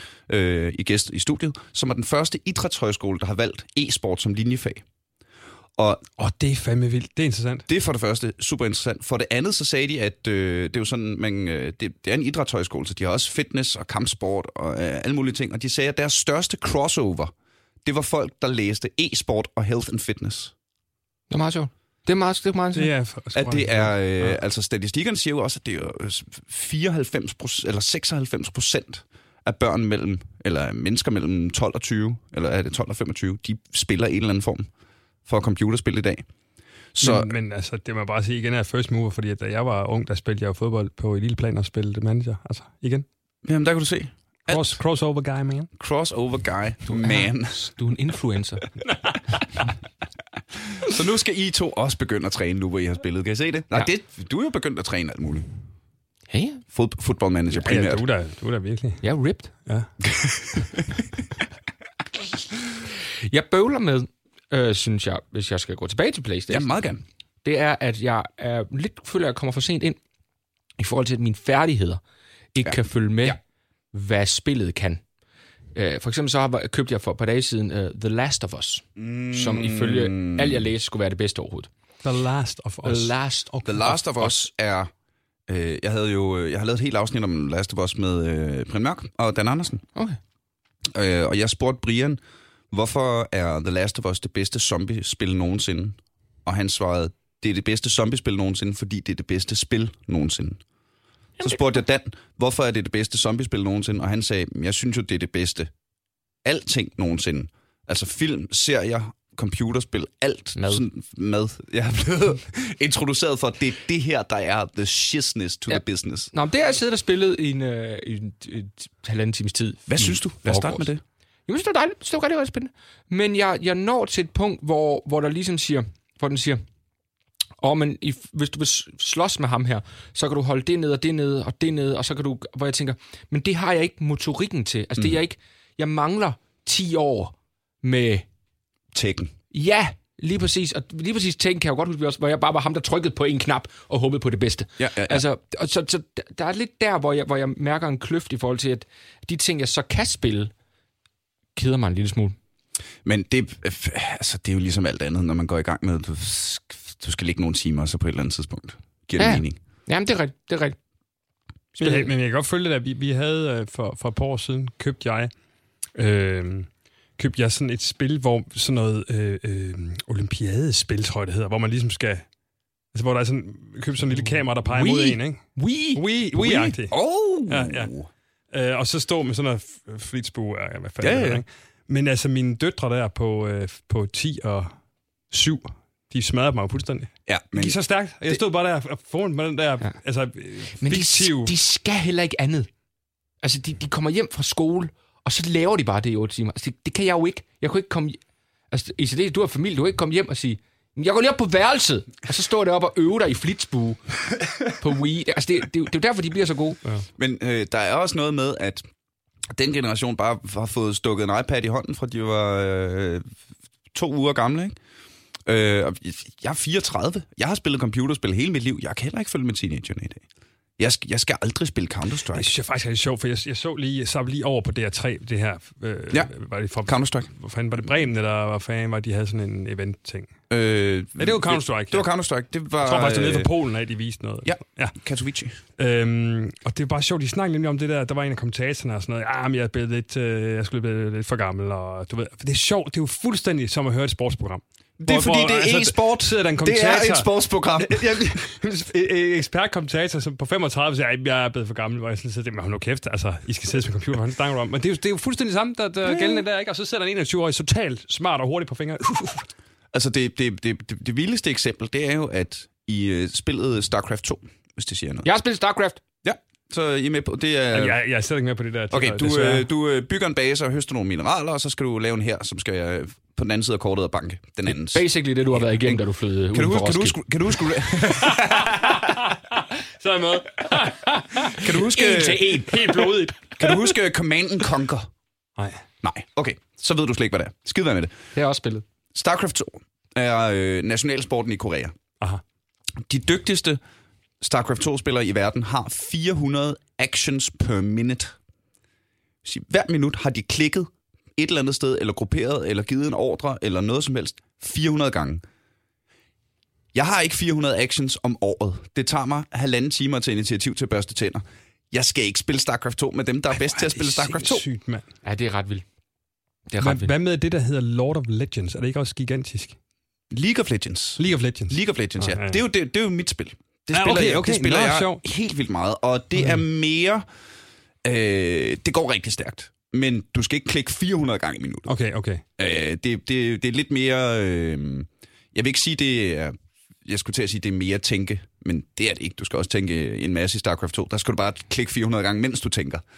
øh, i gæst i studiet, som er den første idrætshøjskole, der har valgt e-sport som linjefag. Og Åh, det er fandme vildt. Det er interessant. det er for det første super interessant. For det andet, så sagde de, at øh, det er jo sådan, man, øh, det, det er en idrætshøjskole, så de har også fitness og kampsport og øh, alle mulige ting. Og de sagde, at deres største crossover, det var folk, der læste e-sport og health and fitness. Det er meget sjovt. Det er meget, det er meget Det er for, At det er, øh, altså statistikkerne siger jo også, at det er jo øh, 94 procent, eller 96 procent af børn mellem, eller mennesker mellem 12 og 20, eller er det 12 og 25, de spiller en eller anden form for computerspil i dag. Så Men, men altså, det må jeg bare sige igen, er first mover, fordi at da jeg var ung, der spillede jeg jo fodbold på eliteplan og spillede manager. Altså, igen. jamen, der kan du se. Cross, crossover guy, man. Crossover guy, man. Du er en influencer. Så nu skal I to også begynde at træne nu, hvor I har spillet. Kan I se det? Nej, Ja. det, du er jo begyndt at træne alt muligt. Hey, Fod, football manager Ja, ja, primært. du er da, du er da virkelig. jeg er ripped. Ja. Jeg bøvler med, øh, synes jeg, hvis jeg skal gå tilbage til Ja, Playstation, meget gerne. det er, at jeg er lidt føler, at jeg kommer for sent ind i forhold til, at mine færdigheder ikke Ja. ja. kan følge med, Ja. ja. hvad spillet kan. Øh, for eksempel så har, købte jeg for et par dage siden uh, The Last of Us, mm. som ifølge alt jeg læste skulle være det bedste overhovedet. The Last of Us. The Last of, The Last of Us er... Øh, jeg havde jo jeg har lavet et helt afsnit om Last of Us med øh, Brian Mørk og Dan Andersen. Okay. Øh, og jeg spurgte Brian, hvorfor er The Last of Us det bedste zombie-spil nogensinde? Og han svarede, det er det bedste zombie-spil nogensinde, fordi det er det bedste spil nogensinde. Så spurgte jeg Dan, hvorfor er det det bedste zombie-spil nogensinde? Og han sagde, jeg synes jo, det er det bedste. Alting nogensinde. Altså film, serier, computerspil, alt. Mad. Sådan, mad. Jeg er blevet introduceret for, at det er det her, der er the shizness to Ja. the business. Nå, men det har jeg siddet og spillet i en, øh, i en, et halvanden times tid. Hvad synes du? Lad os starte med det. Jamen, det var dejligt. Det var rigtig, rigtig spændende. Men jeg, jeg når til et punkt, hvor, hvor der ligesom siger, hvor den siger, Og men i, hvis du vil slås med ham her, så kan du holde det ned og det ned og det ned, og så kan du, hvor jeg tænker, men det har jeg ikke motorikken til. Altså mm. det er jeg ikke, jeg mangler 10 år med, Tekken. ja, lige præcis, og lige præcis tænke kan jeg jo godt huske hvor jeg bare var ham, der trykkede på en knap og håbede på det bedste. Ja, ja, ja. Altså, og så, så der er lidt der, hvor jeg, hvor jeg mærker en kløft i forhold til, at de ting, jeg så kan spille, keder mig en lille smule. Men det, øh, altså, det er jo ligesom alt andet, når man går i gang med, du, du skal ligge nogle timer, så på et eller andet tidspunkt giver det Ja. mening. Jamen, det er rigtigt, det er rigtigt. Men jeg, men jeg kan godt følge det der. Vi, vi havde øh, for, for et par år siden, købte jeg, øh, købte jeg sådan et spil, hvor sådan noget øh, øh, olympiadespil, tror jeg det hedder, hvor man ligesom skal... Altså, hvor der er sådan, købt sådan en lille kamera, der peger Wii. mod en, ikke? Wii. Wii, Wii-agtigt. Oh! Ja, ja. Øh, og så stå med sådan noget f- flitsbue, ja, hvad fanden Ja, ja, ikke? Men altså, mine døtre der på, øh, på 10 og 7, de smadrede mig jo fuldstændig. Ja, Men, men de er så stærkt. Jeg stod bare der og foran med den der, ja. altså, Men de, fiktive... de skal heller ikke andet. Altså, de, de kommer hjem fra skole, og så laver de bare det i otte timer. Altså, det, det kan jeg jo ikke. Jeg kunne ikke komme... Altså, ECD, du har familie, du kan ikke komme hjem og sige, jeg går lige op på værelset, og så står det op og øver dig i flitsbue på Wii. Det- Altså, det, det, det, er jo derfor, de bliver så gode. Ja. Men øh, der er også noget med, at den generation bare har fået stukket en iPad i hånden, fra de var øh, to uger gamle, ikke? Øh, jeg er 34. Jeg har spillet computerspil hele mit liv. Jeg kan heller ikke følge med teenagerne i dag. Jeg skal, jeg skal aldrig spille Det Counter-Strike. synes jeg faktisk er lidt sjovt, for jeg, jeg så lige, så lige over på DR3, det her, øh, Ja. var det fra, Counter-Strike. hvor fanden var det Bremen, eller hvad fanden var det, de havde sådan en event-ting? Øh, Ja, det var Counter-Strike. Det var Counter-Strike. Det var Jeg tror faktisk, det var nede øh, fra Polen af, de viste noget. Ja. ja. Katowice. Øhm, og det er bare sjovt, de snakkede nemlig om det der, der var en af kommentatorerne og sådan noget, ja, men jeg er blevet lidt, øh, jeg skulle blive lidt for gammel, og du ved, det er sjovt, det er jo fuldstændig som at høre et sportsprogram. Det er fordi, det er e-sport. sidder der en Det er kommentator, et sportsprogram. ekspertkommentator som på 35 siger, "Ej, jeg er blevet for gammel, hvor jeg sådan sidder, men hold nu kæft, altså, I skal sidde med computer, hvad snakker om? Men det er, jo, det er jo fuldstændig samme, der, der er gældende der, ikke? Og så sidder der en 21-årig totalt smart og hurtigt på fingeren. Altså, det, det, det, det, det vildeste eksempel, det er jo, at i øh, spillet StarCraft 2, hvis det siger noget. Jeg har spillet StarCraft. Så er I med på, det er... Jeg, jeg er slet ikke med på det der. Okay, du, øh, du øh, bygger en base og høster nogle mineraler, og så skal du lave en her, som skal øh, på den anden side af kortet og banke den andens. Basically det, du har været igennem, da du flyttede Kan du huske, kan du huske, kan du huske, Så er jeg med. kan du huske, En til en. Helt blodigt. kan du huske Command and Conquer? Nej. Nej, okay, så ved du slet ikke, hvad det er. Skid med det. Det har jeg også spillet. StarCraft 2 er øh, nationalsporten i Korea. Aha. De dygtigste StarCraft 2-spillere i verden har 400 actions per minute. Så hver minut har de klikket et eller andet sted, eller grupperet, eller givet en ordre, eller noget som helst, 400 gange. Jeg har ikke 400 actions om året. Det tager mig halvanden timer til initiativ til at børste tænder. Jeg skal ikke spille StarCraft 2 med dem, der er bedst til at spille StarCraft 2. Sygt, mand. Ja, det er ret vildt. Det er Hvad, ret vildt. hvad med det, der hedder Lord of Legends? Er det ikke også gigantisk? League of Legends. League of Legends. League of Legends, ja. Ah, ja. Det er jo, det, det er jo mit spil. Det spiller, okay, jeg, okay. det spiller Nå, jeg sjovt. helt vildt meget, og det er mere... Øh, det går rigtig stærkt, men du skal ikke klikke 400 gange i minuttet. Okay, okay. Øh, det, det, det er lidt mere... Øh, jeg vil ikke sige, det er... Jeg skulle til at sige, det er mere tænke, men det er det ikke. Du skal også tænke en masse i StarCraft 2. Der skal du bare klikke 400 gange, mens du tænker.